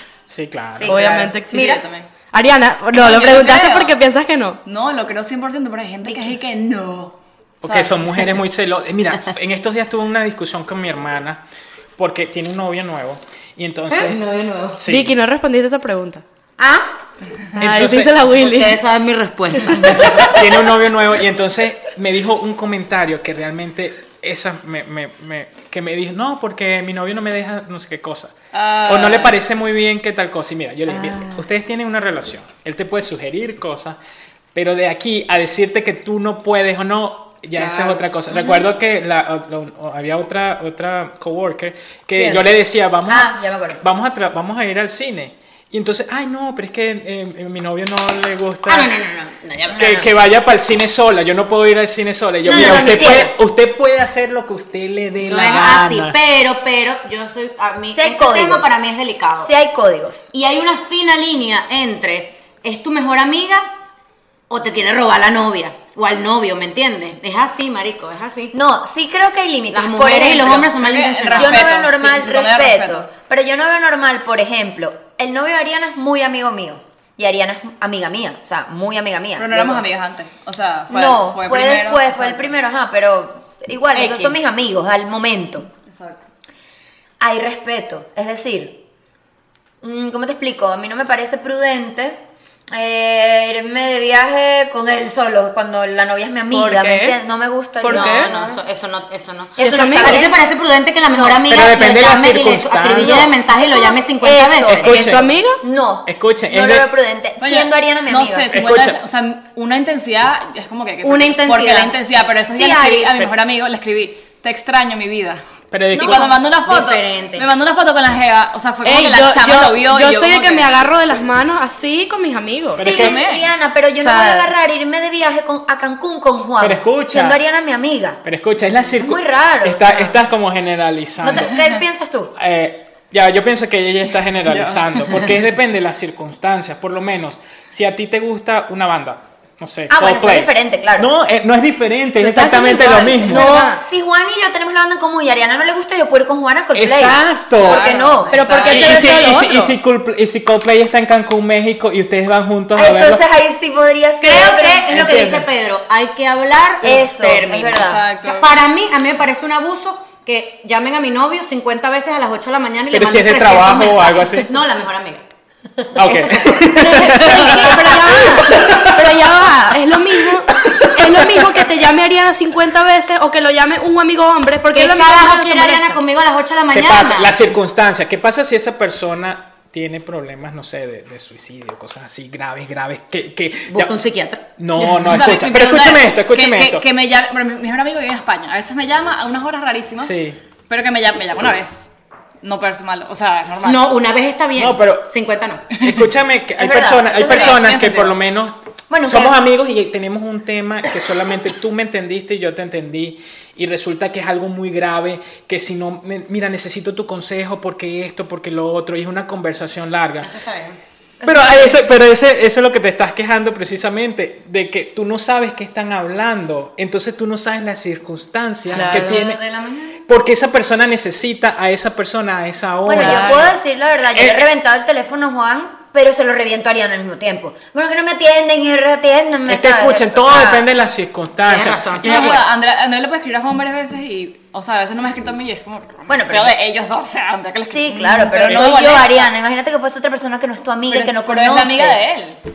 Sí, claro. Sí. claro. obviamente existe. Mira. Yo también. Ariana, no, Yo lo no preguntaste creo. porque piensas que no. No, lo creo 100%, pero hay gente que es y que no. Porque ¿sabes? son mujeres muy celosas. Mira, en estos días tuve una discusión con mi hermana porque tiene un novio nuevo. Y entonces. de nuevo. Sí. Vicky, no respondiste esa pregunta. Ah, Ay, Entonces- dísela a Ah, Willy. ustedes saben mi respuesta. tiene un novio nuevo y entonces me dijo un comentario que realmente esa me, me- me- que me dijo no porque mi novio no me deja no sé qué cosa Ah. o no le parece muy bien que tal cosa y mira yo le dije Ah. "Mira, ustedes tienen una relación él te puede sugerir cosas pero de aquí a decirte que tú no puedes o no ya esa es otra cosa recuerdo que la- o- lo- o había otra otra coworker que Bien. yo le decía vamos Ah, a- ya me acuerdo. vamos a tra- vamos a ir al cine y entonces, ay no, pero es que eh, eh, mi novio no le gusta Ah, no, no, no, no. no, ya- no, que, no. que vaya para el cine sola. Yo no puedo ir al cine sola. Y Yo, No, mira, no, no, usted, mi cielo. puede, usted puede hacer lo que usted le dé No la es gana. así, pero, pero, yo soy, a mí, Sí hay este códigos. tema para mí es delicado. Sí hay códigos. Y hay una fina línea entre, ¿es tu mejor amiga o te quiere robar la novia? O al novio, ¿me entiendes? Es así, marico, es así. No, sí creo que hay límites. Las Por mujeres y ejemplo, los hombres son mal yo no intencionados. veo Respeto, normal sí, poner respeto, respeto. Pero yo no veo normal, por ejemplo, el novio de Ariana es muy amigo mío. Y Ariana es amiga mía. O sea, muy amiga mía. Pero no éramos Luego- amigas antes. O sea, fue, no, fue fue, primero, después, fue el exacto. primero, ajá, pero igual, X. ellos son mis amigos al momento. Exacto. Hay respeto, es decir, mm, ¿cómo te explico? A mí no me parece prudente eh, irme de viaje con él solo cuando la novia es mi ¿Por amiga, qué? ¿me entiendes? No me gusta. ¿Por no, qué? no, No, no, eso, eso no, eso no. Si es Eso no tu está ¿A ti bien. te parece prudente que la mejor amiga pero depende de la llame y le circunstancia. acribille el mensaje y lo llame 50 Eso, veces? eso. ¿Es tu amiga? No. Escuchen, No es lo de- veo prudente. Oye, Siendo Ariana mi no amiga. sé, si Escucha. vuelves- o sea, una intensidad es como que... hay que- Una intensidad. Porque la intensidad, pero estos Sí, días le escribí Ari. a mi mejor amigo, le escribí, te extraño mi vida. Pero Y disculpa, cuando mandó una foto, diferente. me mandó una foto con la jeva, o sea, fue como Ey, que la yo, chama yo- lo vio. y yo soy de como que me agarro de las manos así con mis amigos. Pero- Sí, es que- Ariana, pero yo O sea- no voy a agarrar irme de viaje con, a Cancún con Juan. Pero escucha. Siendo Ariana mi amiga. Pero escucha, es la circunstancia. muy raro, o sea. Estás como No generalizando. te- ¿Qué piensas tú? Eh, ya, yo pienso que ella ya está generalizando, porque es depende de las circunstancias, por lo menos, si a ti te gusta una banda, no sé, Ah, bueno, eso es Coldplay. diferente, claro. No, eh, no es diferente, es Pero están exactamente haciendo lo igual. mismo. No, ¿Verdad? si Juan y yo tenemos la banda en común y a Ariana no le gusta, yo puedo ir con Juana a Coldplay. Exacto. ¿Por qué no? Pero ¿por Y, qué y se ve si, todo y lo si- y otro? si Coldplay- y si Coldplay está en Cancún, México, y ustedes van juntos a verlo. Ah, Entonces ahí sí podría ser. Creo pero- que es lo que Entiendo. dice Pedro, hay que hablar los Eso, es términos. verdad. Exacto. Para mí, a mí me parece un abuso que llamen a mi novio 50 veces a las 8 de la mañana y le Pero si es manden de 300 trabajo o mensajes. algo así. No, la mejor amiga. Ah, ok. pero, pero ya va, pero ya va, es lo mismo, es lo mismo que te llame Ariana 50 veces o que lo llame un amigo hombre, porque ¿Qué es lo mismo carajo que te quiere molesta. Ariana conmigo a las 8 de la ¿Qué mañana? pasa? Las circunstancias. ¿Qué pasa si esa persona tiene problemas, no sé, de, de suicidio, cosas así graves, graves? Que, que ya- Busca un psiquiatra. No, no, O sea, mi- escucha. mi Pero pregunta escúchame es esto, escúchame que, esto. Que, que me llame, pero mi mi mejor amigo vive en España. A veces me llama a unas horas rarísimas. Sí. Pero que me llama, me llama una vez. No parece malo. O sea, es normal. No, una vez está bien. No, pero- 50 no. Escúchame, que hay verdad, personas, hay eso es verdad, personas tiene que sentido. por lo menos Bueno, somos que- amigos y tenemos un tema que solamente tú me entendiste y yo te entendí y resulta que es algo muy grave, que si no, me- mira, necesito tu consejo porque esto, porque lo otro, y es una conversación larga. Eso está bien. Pero, a eso, pero ese, eso es lo que te estás quejando precisamente, de que tú no sabes qué están hablando, entonces tú no sabes las circunstancias Claro. que tiene. De la mañana. Porque esa persona necesita a esa persona a esa hora. Bueno, yo puedo decir la verdad, yo le Eh, he reventado el teléfono a Juan, pero se lo reviento a Ariana al mismo tiempo. Bueno, que no me atienden y reatiéndenme, Es que ¿sabes? escuchen, O todo sea, depende de las circunstancias. Tienes razón. Y- No, bueno, Andrea, Andrea le puede escribir a Juan varias veces y, o sea, a veces no me ha escrito a mí y es como, Bueno, bueno, pero- pero de ellos dos, o sea, Andrea que le Sí, escribe, claro, mm, pero, me soy yo, molesta. Ariana. Imagínate que fuese otra persona que no es tu amiga y Pero que no es- pero es conoces. la amiga de él.